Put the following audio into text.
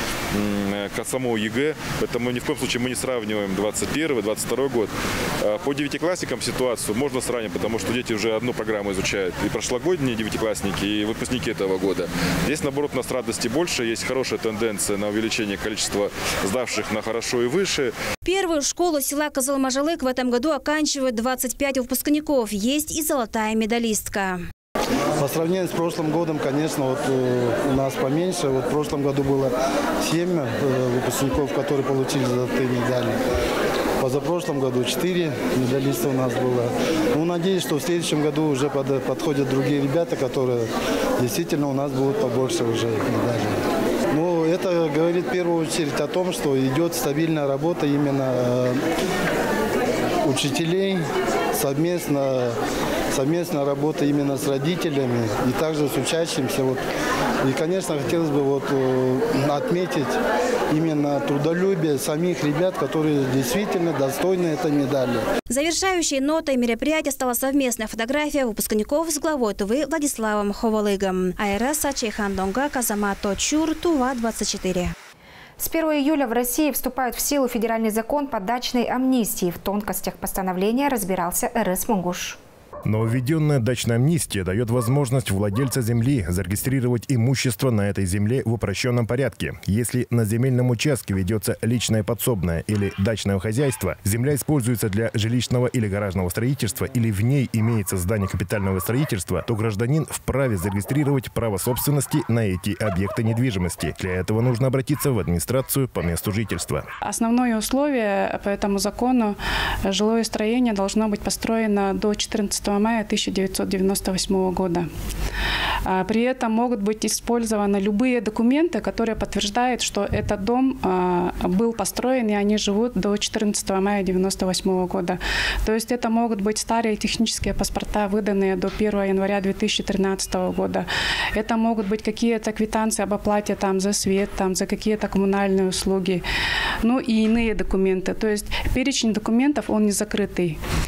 к самому ЕГЭ. Поэтому ни в коем случае мы не сравниваем 21-22 год. А По девятиклассникам ситуацию можно сравнить, потому что дети уже одну программу изучают. И прошлогодние девятиклассники, и выпускники этого года. Здесь, наоборот, у нас радости больше, есть хорошая тенденция на увеличение количества сдавших на хорошо и выше. Первую школу села Козылмажалык в этом году оканчивают 25 выпускников. Есть и золотая медалистка. По сравнению с прошлым годом, конечно, вот э, у нас поменьше. Вот в прошлом году было 7 э, выпускников, которые получили золотые медали. Позапрошлом году 4 медалиста у нас было. Ну, надеюсь, что в следующем году уже под- подходят другие ребята, которые действительно у нас будут побольше уже медалей. Это говорит в первую очередь о том, что идет стабильная работа именно э, учителей, совместно, совместная работа именно с родителями и также с учащимся. Вот. И, конечно, хотелось бы вот, э, отметить именно трудолюбие самих ребят, которые действительно достойны этой медали. Завершающей нотой мероприятия стала совместная фотография выпускников с главой Тувы Владиславом Ховалыгом. Айраса Чайхандонга, Казамато Чур, Тува-24. С 1 июля в России вступает в силу федеральный закон по дачной амнистии. В тонкостях постановления разбирался РС Мунгуш. Нововведенная дачная амнистия дает возможность владельца земли зарегистрировать имущество на этой земле в упрощенном порядке. Если на земельном участке ведется личное подсобное или дачное хозяйство, земля используется для жилищного или гаражного строительства или в ней имеется здание капитального строительства, то гражданин вправе зарегистрировать право собственности на эти объекты недвижимости. Для этого нужно обратиться в администрацию по месту жительства. Основное условие по этому закону – жилое строение должно быть построено до 14 мая 1998 года. А, при этом могут быть использованы любые документы, которые подтверждают, что этот дом а, был построен и они живут до 14 мая 1998 года. То есть это могут быть старые технические паспорта, выданные до 1 января 2013 года. Это могут быть какие-то квитанции об оплате там, за свет, там, за какие-то коммунальные услуги, ну и иные документы. То есть перечень документов, он не закрытый.